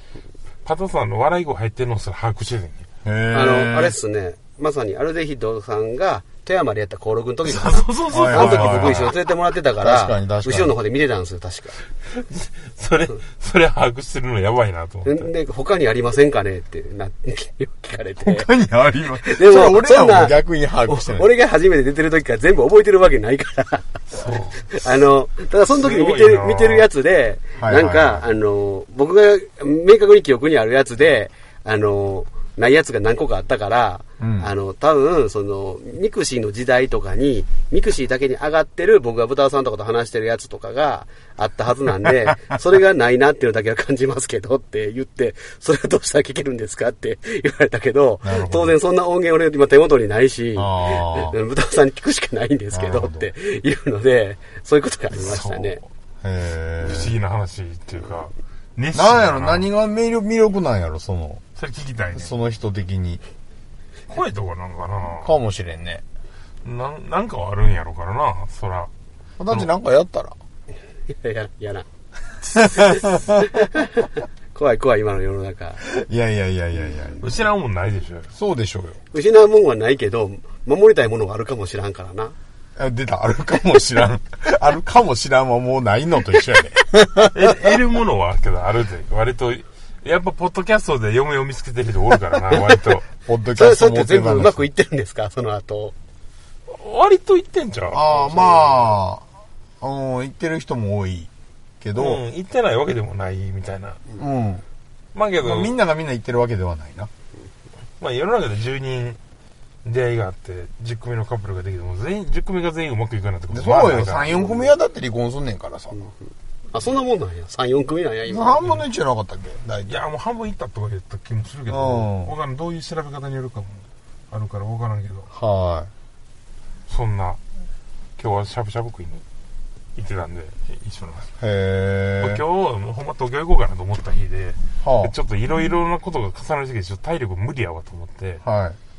パタさんの笑い声入ってるのすら把握しててんけ。へーあのあれっすねまさにアルデヒドさんが富山でやった高6の時かなそうそうそうはいあの時僕一緒に連れてもらってたから、確かに確かに後ろの方で見てたんですよ、確か。それ、それ把握してるのやばいなと思って。で、他にありませんかねってな、 聞かれて。他にあります。でもそれ俺らそんもな逆に把握してない。お俺が初めて出てる時から全部覚えてるわけないから。そう。あの、ただその時に見てすごいるな、見てるやつで、はいはいはいなんか、あの、僕が明確に記憶にあるやつで、あの、ないやつが何個かあったから、うんあの、多分、その、ミクシーの時代とかに、ミクシーだけに上がってる僕が豚さんとかと話してるやつとかがあったはずな んで、それがないなっていうのだけは感じますけどって言って、それはどうしたら聞けるんですかって言われたけど、なるほど当然そんな音源俺今手元にないし、あー豚さんに聞くしかないんですけなるどほっどていうので、そういうことがありましたね。へ不ー思議な話っていうか、熱心なんやだろ、何が魅力魅力なんやろ、その、それ聞きたいね。その人的に。声とかなんかかもしれんね。ななん、なんかはあるんやろからな、そら。だってなんかやったら。いや、やら、やら。 怖い怖い今の世の中。いやいやいやいやいや失うもんないでしょ。そうでしょうよ失うもんはないけど、守りたいものがあるかもしらんからな。あ。出た、あるかもしらん。あるかもしらんはもうないのと一緒やね。え、得るものはあるけど、あるで。割と、やっぱ、ポッドキャストで嫁を見つけてる人おるから な、割と。ポッドキそャれ、スそトれって持て全ば部うまくいってるんですかその後。割と言ってんじゃん。ああ、まあ、うん、言ってる人も多いけうど、ん、言ってないわけでもない、みたいな。うん。まあけど、まあみんながみんな言ってるわけではないな。まあ世の中で10人出会いがあって、10組のカップルができても、全員、10組が全員うまくいかないってことそうもあるよ、から3、4組はだって離婚すんねんからさ。あ、そんなもんなんや。3、4組なんや、今。半分の1じゃなかったっけ大い体。や、もう半分いったとか言った気もするけど、うんわからん、どういう調べ方によるかもあるからわからんけど、はそんな、今日はしゃぶしゃぶ食いに行ってたんで、一緒の。い。へ今え日、。もうほんま東京行こうかなと思った日で、はちょっといろいろなことが重なる時期で、ちょっと体力無理やわと思って、あ、は